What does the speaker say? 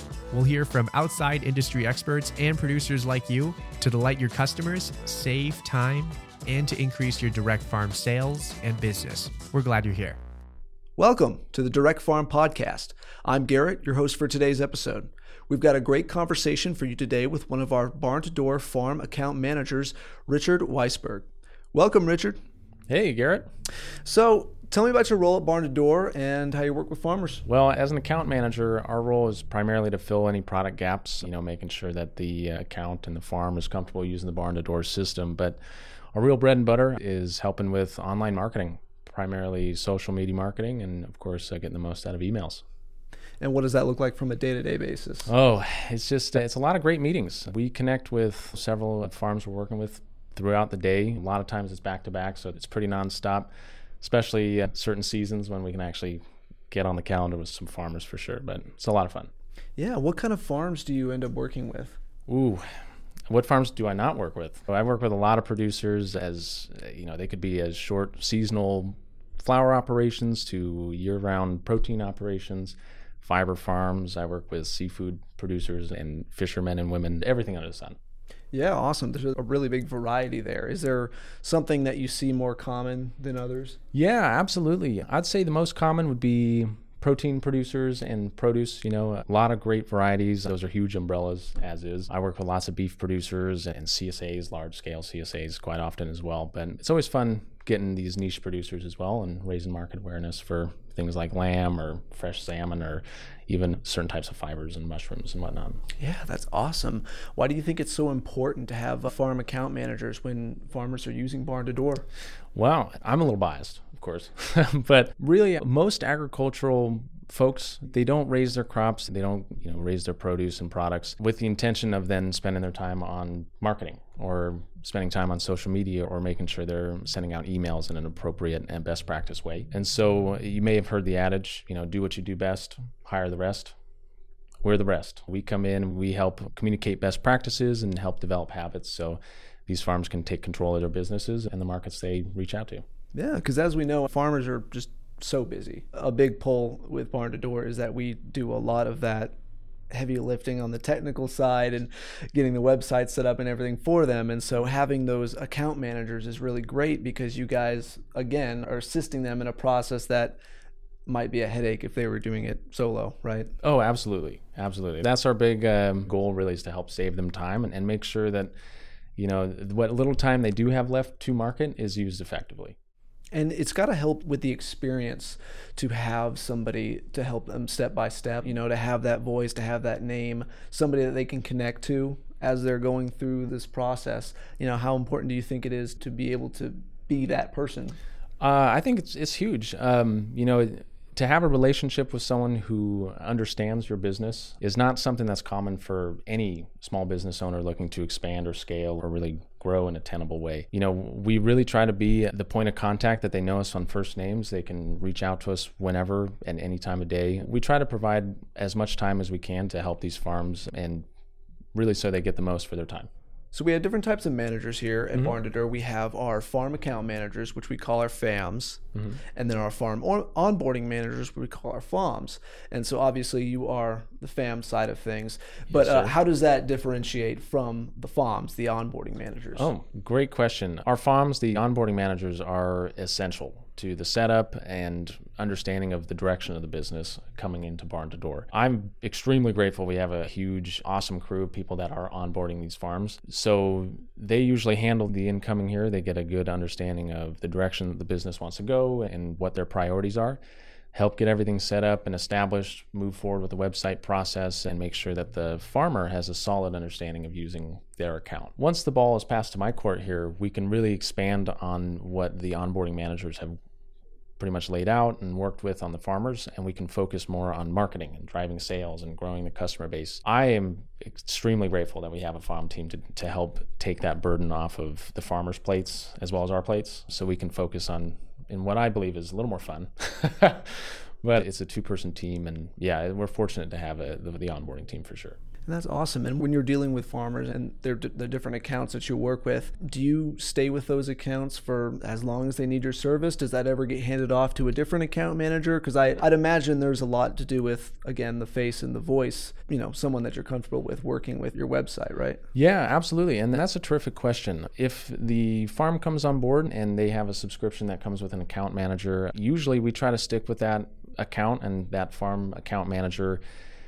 We'll hear from outside industry experts and producers like you to delight your customers, save time, and to increase your direct farm sales and business. We're glad you're here. Welcome to the Direct Farm Podcast. I'm Garrett, your host for today's episode. We've got a great conversation for you today with one of our Barn2Door farm account managers, Richard Weisberg. Welcome, Richard. Hey, Garrett. So, tell me about your role at Barn2Door and how you work with farmers. Well, as an account manager, our role is primarily to fill any product gaps, you know, making sure that the uh, account and the farm is comfortable using the Barn2Door system. But our real bread and butter is helping with online marketing, primarily social media marketing, and of course, uh, getting the most out of emails. And what does that look like from a day-to-day basis? Oh, it's just it's a lot of great meetings. We connect with several farms we're working with throughout the day. A lot of times it's back to back, so it's pretty nonstop. Especially at certain seasons when we can actually get on the calendar with some farmers for sure. But it's a lot of fun. Yeah. What kind of farms do you end up working with? Ooh, what farms do I not work with? I work with a lot of producers as you know, they could be as short seasonal flower operations to year-round protein operations fiber farms. I work with seafood producers and fishermen and women, everything under the sun. Yeah, awesome. There's a really big variety there. Is there something that you see more common than others? Yeah, absolutely. I'd say the most common would be protein producers and produce, you know, a lot of great varieties. Those are huge umbrellas, as is. I work with lots of beef producers and CSAs, large scale CSAs, quite often as well. But it's always fun getting these niche producers as well and raising market awareness for things like lamb or fresh salmon or even certain types of fibers and mushrooms and whatnot. Yeah, that's awesome. Why do you think it's so important to have farm account managers when farmers are using Barn2Door? Well, I'm a little biased, of course, but really, most agricultural folks they don't raise their crops they don't you know raise their produce and products with the intention of then spending their time on marketing or spending time on social media or making sure they're sending out emails in an appropriate and best practice way. And so you may have heard the adage you know do what you do best hire the rest we're the rest. We come in we help communicate best practices and help develop habits so these farms can take control of their businesses and the markets they reach out to. Yeah because as we know farmers are just so busy. A big pull with Barn2Door is that we do a lot of that heavy lifting on the technical side and getting the website set up and everything for them. And so having those account managers is really great because you guys, again, are assisting them in a process that might be a headache if they were doing it solo, right? Oh, absolutely. Absolutely. That's our big um, goal, really, is to help save them time and, and make sure that, you know, what little time they do have left to market is used effectively and it's got to help with the experience to have somebody to help them step by step you know to have that voice to have that name somebody that they can connect to as they're going through this process. You know how important do you think it is to be able to be that person? Uh, i think it's, it's huge. Um, you know to have a relationship with someone who understands your business is not something that's common for any small business owner looking to expand or scale or really grow in a tenable way. You know, we really try to be the point of contact that they know us on first names. They can reach out to us whenever and any time of day. We try to provide as much time as we can to help these farms and really so they get the most for their time. So we have different types of managers here at mm-hmm. Barn2Door. We have our farm account managers, which we call our FAMs, mm-hmm. and then our farm onboarding managers, which we call our FOMs. And so obviously you are the FAM side of things, but yes, uh, how does that differentiate from the FOMs, the onboarding managers? Oh, great question. Our FOMs, the onboarding managers, are essential to the setup and understanding of the direction of the business coming into Barn2Door. I'm extremely grateful we have a huge, awesome crew of people that are onboarding these farms. So they usually handle the incoming here. They get a good understanding of the direction the business wants to go and what their priorities are. Help get everything set up and established, move forward with the website process, and make sure that the farmer has a solid understanding of using their account. Once the ball is passed to my court here, we can really expand on what the onboarding managers have pretty much laid out and worked with on the farmers, and we can focus more on marketing and driving sales and growing the customer base. I am extremely grateful that we have a farm team to, to help take that burden off of the farmers' plates as well as our plates so we can focus on in what I believe is a little more fun. But it's a two person team. And yeah, we're fortunate to have a, the, the onboarding team for sure. And that's awesome. And when you're dealing with farmers and their the different accounts that you work with, do you stay with those accounts for as long as they need your service? Does that ever get handed off to a different account manager? Because I'd imagine there's a lot to do with again the face and the voice. You know, someone that you're comfortable with working with your website, right? Yeah, absolutely. And that's a terrific question. If the farm comes on board and they have a subscription that comes with an account manager, usually we try to stick with that account and that farm account manager